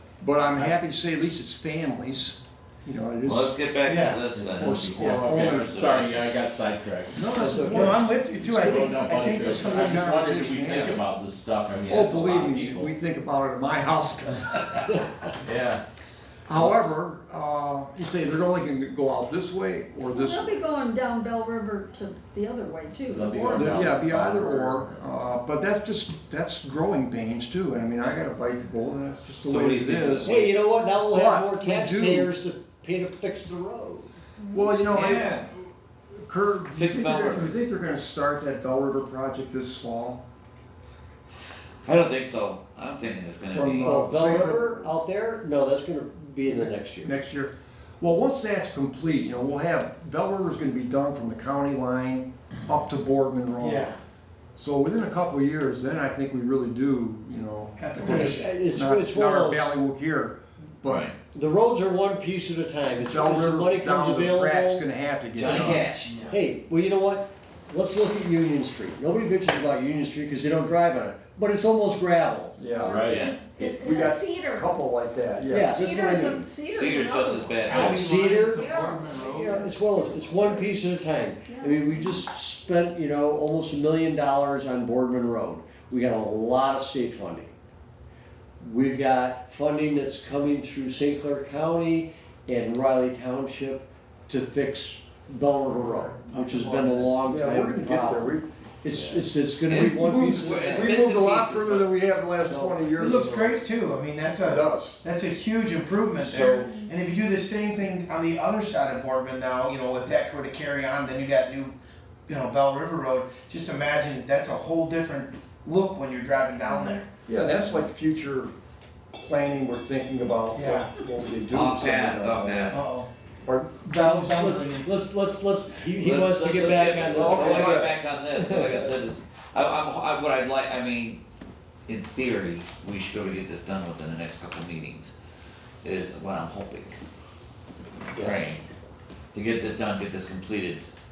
But I'm happy to say at least it's families, you know, it is. Well, let's get back Yeah. to this then. Or- Yeah, or okay, owners. sorry, yeah, I got sidetracked. No, that's okay. Well, I'm with you too. I think, Scroll down I think bunch there's of- some, I just wondered, do we conversation, think yeah. about this stuff, I mean, Oh, that's a lot believe of me, we people. think about it at my house. 'cause- Yeah, However, uh, you say they're only gonna go out this way or this. they'll be going down Bell River to the other way too. They'll be Or- going down. Yeah, be either or, uh, but that's just, that's growing pains too, and I mean, I gotta bite the bullet, that's just the So what do way you it think is. this- Hey, you know what, now we'll have But more we do- taxpayers to pay to fix the road. Well, you know, I- Yeah, Kurt, do you Fix think Bell they're, River. you think they're gonna start that Bell River project this fall? I don't think so. I'm thinking it's gonna From, be, uh, Well, Bell Safer- River out there, no, that's gonna be in the next year. Next year? Well, once that's complete, you know, we'll have, Bell River's gonna be done from the county line up to Boardman Road. yeah, So within a couple of years, then I think we really do, you know, got to It's, finish it. it's not, it's not one our of Valley those, Wook here, but Right. the roads are one piece at a time, it's Bell when the money comes River down to Pratt's available. gonna have to get Johnny done. Cash. Hey, well, you know what, let's look at Union Street, nobody bitches about Union Street, cause they don't drive on it, but it's almost gravel. Yeah, or right, it- yeah. it- We got Cedar. couple like yes. that, Yeah. that's what I Cedar's, a- mean. Cedar's. Cedars another just as one. uh, bad. Cedar, Yeah. Yeah, it's one, of- it's one piece at a time. I mean, we just spent, you know, almost a million dollars on Boardman Road. We got a lot of state funding. We've got funding that's coming through St. Clair County and Riley Township to fix Bell River Road, which has been a long Yeah, we're gonna time get there, problem. we, It's, it's, it's gonna be It's one piece. moved- at a time. It's we bits moved and a lot pieces, further than we have in the last No. twenty It years. looks ago. great too. I mean, that's It a, does. that's a huge improvement So- there. And if you do the same thing on the other side of Boardman now, you know, with that were to carry on, then you got new, you know, Bell River Road. Just imagine, that's a whole different look when you're driving down there. Yeah, that's like future planning, we're thinking about what, Yeah. what we could do. Off with path, something off like that. path. Uh-oh. Pardon? Bell, Let's, Bell River. let's- let's, let's, let's, he, he Let's- wants to let's- get let's back on. I wanna the- get back on this, 'cause like I said, it's, I, I'm, I, what I'd like, I mean, in theory, we should be able to get this done within the next couple of meetings, is what I'm hoping. Praying, to get this done, get this completed